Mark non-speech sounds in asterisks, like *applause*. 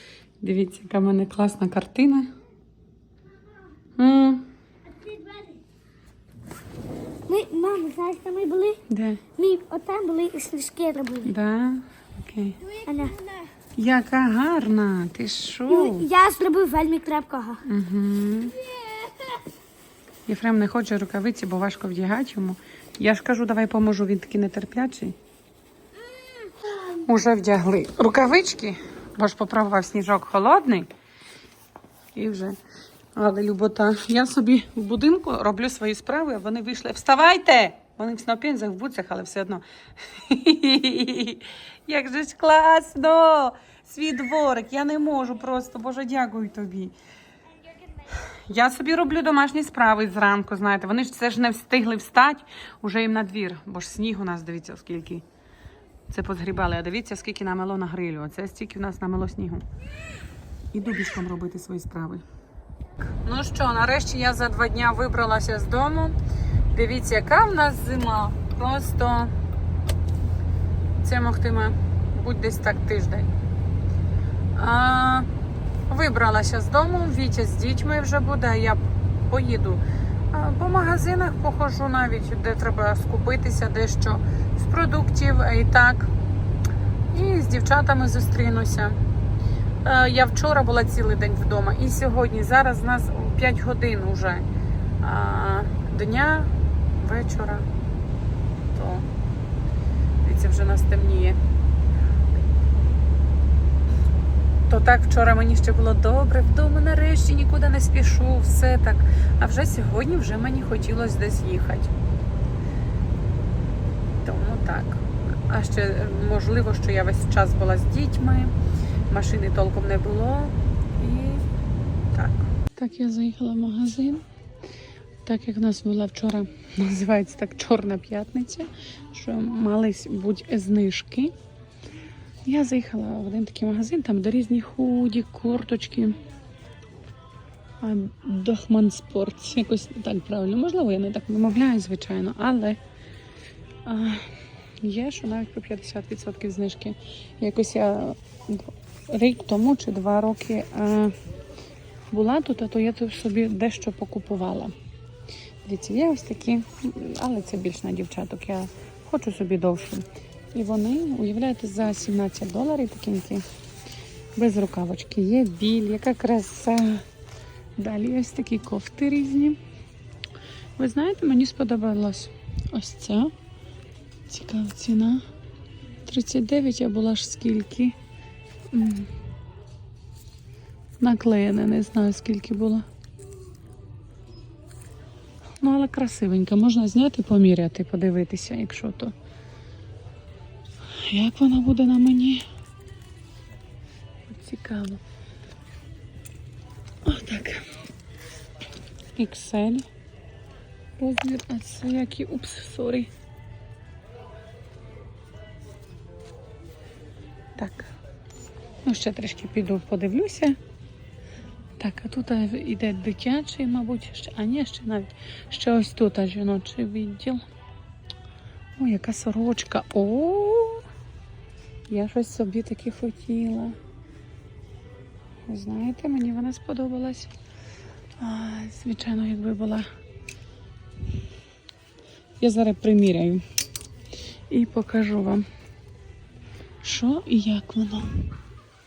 Дивіться, яка в мене класна картина. М, Ми, мама, знаєш, де ми були? Де? Ми отам були і сніжки робили. Да? Окей. Аня. Яка гарна! Ти що? Ну, Я зробив вельми крепкого. Угу. Єфрем не хоче рукавиці, бо важко вдягати йому. Я ж кажу, давай поможу, він такий нетерплячий. Уже вдягли рукавички, бо ж попробував сніжок холодний. І вже. Але любота. Я собі в будинку роблю свої справи, а вони вийшли. Вставайте! Вони в снопінзах, в буцях, але все одно. *laughs* Як же ж класно! Свій дворик, я не можу просто, Боже, дякую тобі. Я собі роблю домашні справи зранку, знаєте. Вони ж це ж не встигли встати, уже їм на двір, бо ж сніг у нас, дивіться, скільки. Це позгрібали, а дивіться, скільки намело на грилю. Оце стільки в нас намело снігу. Іду бішком робити свої справи. Ну що, нарешті я за два дня вибралася з дому. Дивіться, яка в нас зима. Просто це могтиме будь десь так тиждень. А, вибралася з дому, Вітя з дітьми вже буде, я поїду. По магазинах похожу навіть, де треба скупитися дещо з продуктів і так. І з дівчатами зустрінуся. Е, Я вчора була цілий день вдома, і сьогодні. Зараз у нас 5 годин уже дня, вечора. То дивіться, вже нас темніє. То так вчора мені ще було добре, вдома нарешті нікуди не спішу, все так. А вже сьогодні вже мені хотілося десь їхати. Тому так. А ще можливо, що я весь час була з дітьми, машини толком не було. І так. Так, я заїхала в магазин. Так як в нас була вчора, *laughs* називається так Чорна п'ятниця, що мали бути знижки. Я заїхала в один такий магазин, там де різні худі, курточки. А, Дохман Спорт. Якось так правильно. Можливо, я не так вимовляю, звичайно, але а, є, що навіть по 50% знижки. Якось я рік тому чи два роки а, була тут, а то я тут собі дещо покупувала. Дивіться, є ось такі, але це більш на дівчаток. Я хочу собі довшу. І вони, уявляєте, за 17 доларів такенькі, без рукавочки. Є біль, яка краса. Далі ось такі кофти різні. Ви знаєте, мені сподобалось ось ця. Цікава ціна. 39, а була ж скільки. М. Наклеєне, не знаю скільки було. Ну, але красивенька. Можна зняти, поміряти, подивитися, якщо то. Як вона буде на мені? Цікаво. Отак. XL. Розмір, а це який. Упс, сорі. Так. Ну, ще трішки піду подивлюся. Так, а тут іде дитячий, мабуть, ще, а ні, ще навіть ще ось тут жіночий відділ. Ой, яка сорочка. О! Я щось собі таке хотіла. Знаєте, мені вона сподобалась. А, звичайно, якби була. Я зараз приміряю і покажу вам, що і як воно.